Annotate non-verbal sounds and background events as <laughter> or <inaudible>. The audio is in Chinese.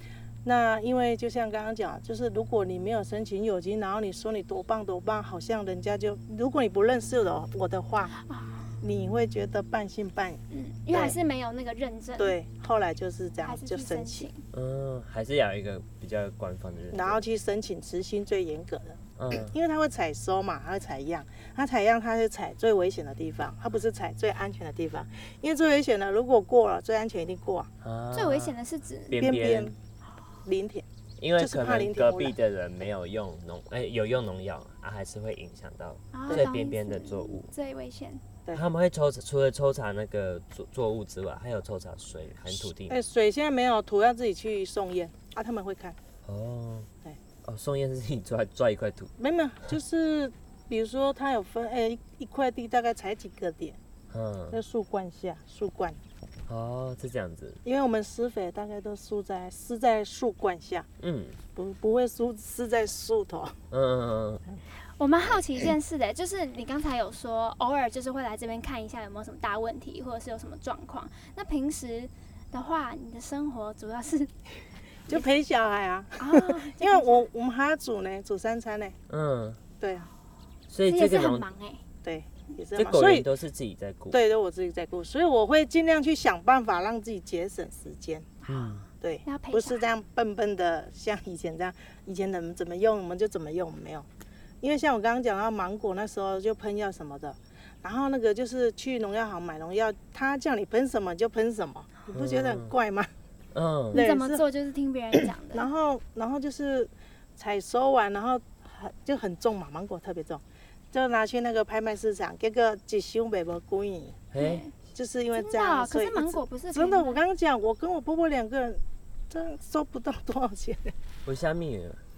那因为就像刚刚讲，就是如果你没有申请有机，然后你说你多棒多棒，好像人家就如果你不认识的我的话，你会觉得半信半疑。嗯，因为还是没有那个认证，，对，后来就是这样还是就去申申请请，。嗯，还是要有一个比较官方的认证。然后去申请执行最严格的，嗯因为它会采收嘛，它会采样，它采样它是采最危险的地方，它不是采最安全的地方，因为最危险的如果过了，最安全一定过啊，啊最危险的是指边边边，林田。因为就是可怕能林田隔污壁染的人没有用农，哎、有用农药啊，还是会影响到啊最懂边意边的思作物。最危险。对他们会抽查，除了抽查那个作作物之外，还有抽查水含土地哎、。水现在没有，土要自己去送验啊，他们会看。哦对，哦，宋燕是自己抓抓一块土，没有没有，就是比如说它有分，哎、一一块地大概采几个点，嗯，在树冠下，树冠，哦，是这样子，因为我们施肥大概都施在施在树冠下，嗯不不会施施在树头。嗯嗯嗯我蛮好奇一件事的，欸就是你刚才有说偶尔就是会来这边看一下有没有什么大问题，或者是有什么状况。那平时的话，你的生活主要是就陪小孩啊， <laughs> 啊，因为我我们还要煮呢，煮三餐呢，嗯，对啊，所这以这个也是很农，忙哎、对，也是这要忙，狗所人以都是自己在顾，对，都我自己在顾，所以我会尽量去想办法让自己节省时间，嗯，对，要陪不小是这样笨笨的，像以前这样，以前人怎么用我们就怎么用，没有。因为像我刚刚讲到芒果那时候就喷药什么的，然后那个就是去农药行买农药，他叫你喷什么就喷什么，你不觉得很怪吗？嗯，你对怎么是做就是听别人讲的。然后然后就是采收完，然后很就很重嘛，芒果特别重，就拿去那个拍卖市场，结果几箱没无贵，哎，就是因为真这的样，哦、所可以是芒果不是真的，可以我买刚刚讲，我跟我婆婆两个人，真的收不到多少钱。我下面有，